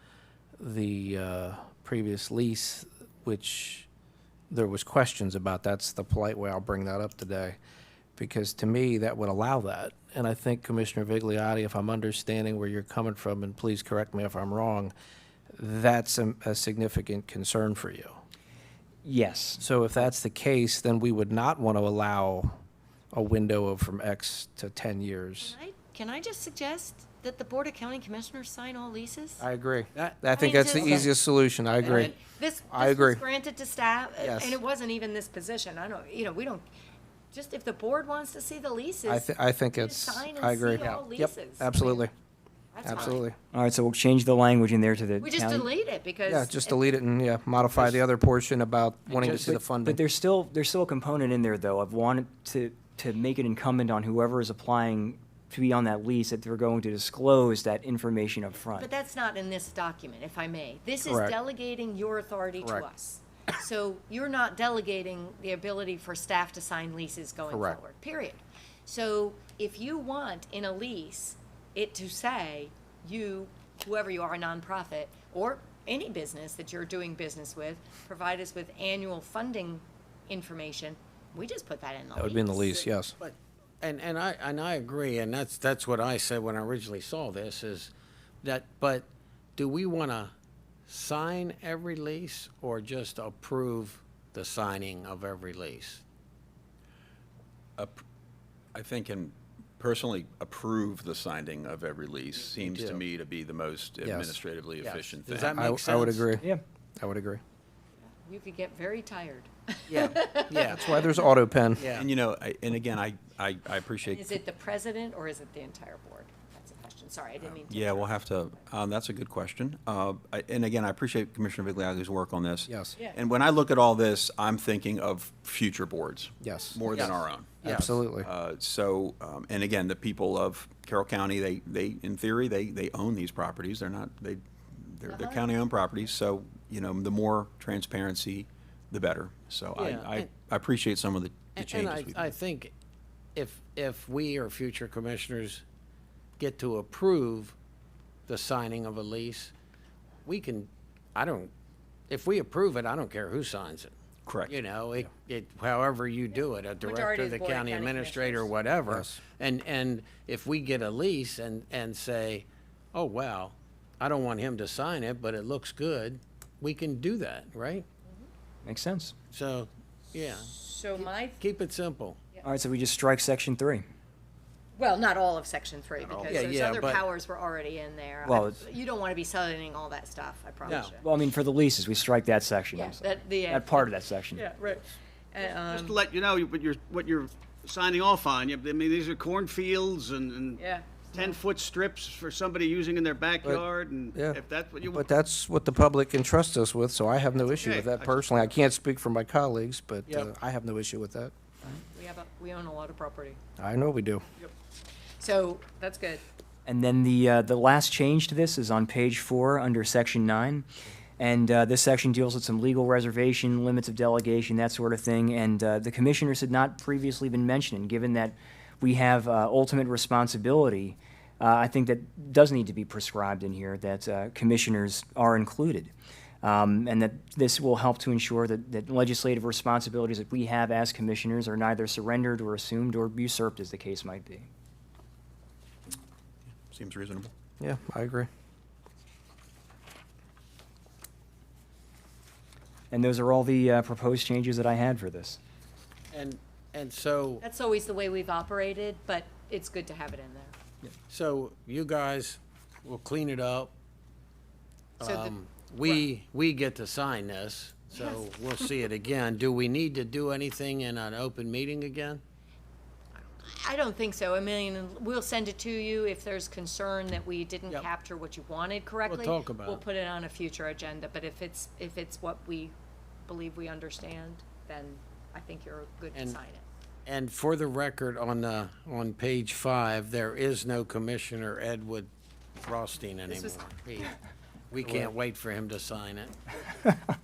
the uh, previous lease, which there was questions about? That's the polite way I'll bring that up today, because to me, that would allow that. And I think Commissioner Vigliotti, if I'm understanding where you're coming from, and please correct me if I'm wrong, that's a a significant concern for you. Yes, So if that's the case, then we would not want to allow a window of from X to 10 years. Can I- Can I just suggest that the Board of County Commissioners sign all leases? I agree. That- I think I mean, that's the just- easiest solution. I agree. And This, this I was agree. granted to staff, uh, Yes. and it wasn't even this position. I don't, you know, we don't, just if the board wants to see the leases. I, thi- I think you it's, sign and I agree. seal all Yep, leases. I mean, absolutely, that's fine. absolutely. all right, so we'll change the language in there to the We just county- delete it because. Yeah, just delete it and, yeah, modify the other portion about wanting to see the But- But funding. there's still, there's still a component in there, though, of wanting to, to make it incumbent on whoever is applying to be on that lease, that they're going to disclose that information up But front. that's not in this document, if I may. This is Correct. delegating your authority to Correct. us. So you're not delegating the ability for staff to sign leases going Correct. forward, period. So if you want in a lease it to say, you, whoever you are, a nonprofit, or any business that you're doing business with, provide us with annual funding information, we just put that in the lease. That would be in the lease, yes. But, and, and I, and I agree, and that's, that's what I said when I originally saw this, is that, but do we want to sign every lease or just approve the signing of every lease? I think and personally approve the signing of every lease seems to do. me to be the most administratively Yes. efficient thing. Does that I, make I would sense? agree. Yeah. I would agree. You could get very tired. Yeah, yeah, Why there's auto pen. yeah. And you know, I- and again, I, I I appreciate. Is it the president or is it the entire board? That's a question. Sorry, I didn't mean to. Yeah, we'll have to, um, that's a good question. Uh, I- And again, I appreciate Commissioner Vigliotti's work on this. Yes. Yeah. And when I look at all this, I'm thinking of future boards. Yes. More than Yes. our own. Yes. Absolutely. Uh, So, um, and again, the people of Carroll County, they, they, in theory, they, they own these properties. They're not, they, they're, Uh-huh. they're county-owned properties, so, you know, the more transparency, the better. So Yeah, I, I and- I appreciate some of the the And- And changes I, we've I made. think if, if we or future commissioners get to approve the signing of a lease, we can, I don't, if we approve it, I don't care who signs it. Correct. You know, it, it, however you do it, a Majority director, of the the Board of county County administrator, Commissioners. whatever. Yes. And, and if we get a lease and, and say, oh, wow, I don't want him to sign it, but it looks good, we can do that, right? Makes sense. So, yeah, So my, keep it simple. All right, so we just strike section three. well, not all of section three, because Yeah, those yeah, other but- powers were already in there. I- Well, it's- You don't want to be selling all that stuff, I promise No. you. Well, I mean, for the leases, we strike that section. Yeah, I'm sorry. that, the. uh, That part of that section. Yeah, right. Uh, um, just to let you know what you're what you're signing off on. You- I mean, these are cornfields and, and Yeah. ten foot strips for somebody using in their backyard, and yeah. if that's what you But want. that's what the public entrusts us with, so I have no issue with okay. that I- personally. I can't speak for my colleagues, but uh, Yep. I have no issue with that. We have, a- we own a lot of property. I know we do. So that's good. And then the, uh, the last change to this is on page four, under section nine. And, uh, this section deals with some legal reservation, limits of delegation, that sort of thing. And, uh, the commissioners had not previously been mentioned, and given that we have, uh, ultimate responsibility. Uh, I think that does need to be prescribed in here, that, uh, commissioners are included. Um, and that this will help to ensure that, that legislative responsibilities that we have as commissioners are neither surrendered or assumed or usurped, as the case might be. Seems reasonable. Yeah, I agree. And those are all the uh, proposed changes that I had for this. And, and so, That's always the way we've operated, but it's good to have it in there. so you guys will clean it up. So the- Um, We, we get to sign this, so we'll see it again. Do we need to do anything in an open meeting again? I don't think so. I mean, we'll send it to you if there's concern that we didn't Yep. capture what you wanted correctly. talk about We'll it. put it on a future agenda, but if it's, if it's what we believe we understand, then I think you're good to And- sign it. And for the record, on, uh, on page five, there is no Commissioner Edward Rothstein anymore. was- He- We can't wait for him to sign it.